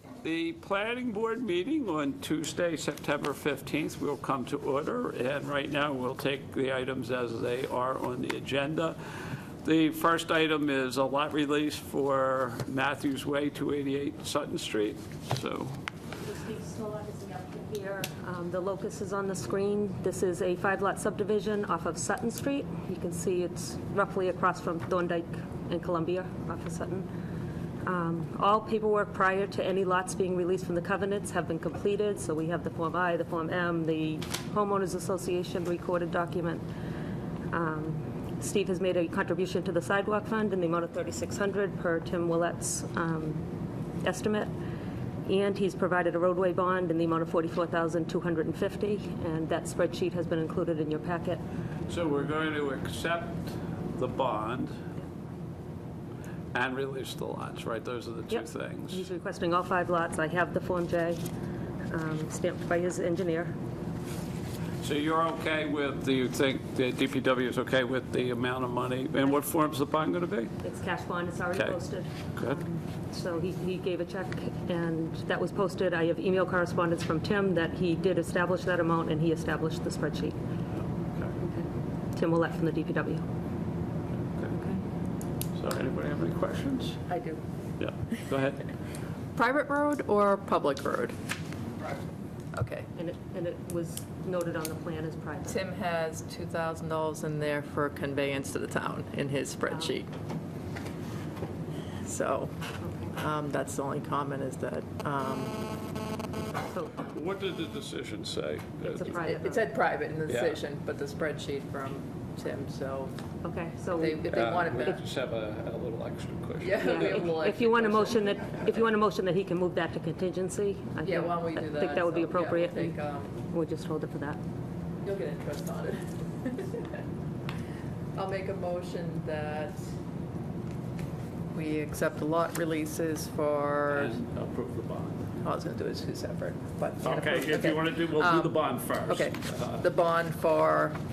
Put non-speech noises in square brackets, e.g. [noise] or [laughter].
The planning board meeting on Tuesday, September 15th will come to order, and right now, we'll take the items as they are on the agenda. The first item is a lot release for Matthews Way, 288 Sutton Street, so So Steve Snow is up here. Um, The locus is on the screen. This is a five-lot subdivision off of Sutton Street. You can see it's roughly across from Thorndike and Columbia off of Sutton. Um, All paperwork prior to any lots being released from the covenants have been completed, so we have the Form I, the Form M, the homeowners association recorded document. Um, Steve has made a contribution to the sidewalk fund in the amount of 3,600 per Tim Willet's um, estimate. And he's provided a roadway bond in the amount of 44250 and that spreadsheet has been included in your packet. So we're going to accept the bond and release the lots, right? Those are the two Yep. He's things. requesting all five lots. I have the Form J um, stamped by his engineer. So you're okay with, do you think the DPW is okay with the amount of money? And what form's the bond going to be? It's cash bond, it's already Okay. posted. Good. So he, he gave a check, and that was posted. I have email correspondence from Tim that he did establish that amount, and he established the spreadsheet. Tim Willett from the DPW. So anybody have any questions? I do. Yeah, go ahead. Private road or public road? Okay. And it, and it was noted on the plan as private. Tim has $2,000 in there for conveyance to the town in his spreadsheet. So um, that's the only comment is that, um, So What did the decision say? it's a private. it said private in the Yeah. decision, but the spreadsheet from Tim, so Okay, so. they- if they want it uh, We back. just have a a little extra question. Yeah, yeah, we have a little If if you want a extra motion that, if you want a motion that he can move that to contingency, I question. Yeah, think, why don't we I do that? think that would be So, yeah, we'll appropriate. take, um, We'll just hold it for that. You'll get interest on it. [laughs] I'll make a motion that we accept the lot releases for And approve the bond. I was gonna do it two separate, but. Okay, if you want to do, we'll do the bond first. Um, Uh, Okay, the bond for,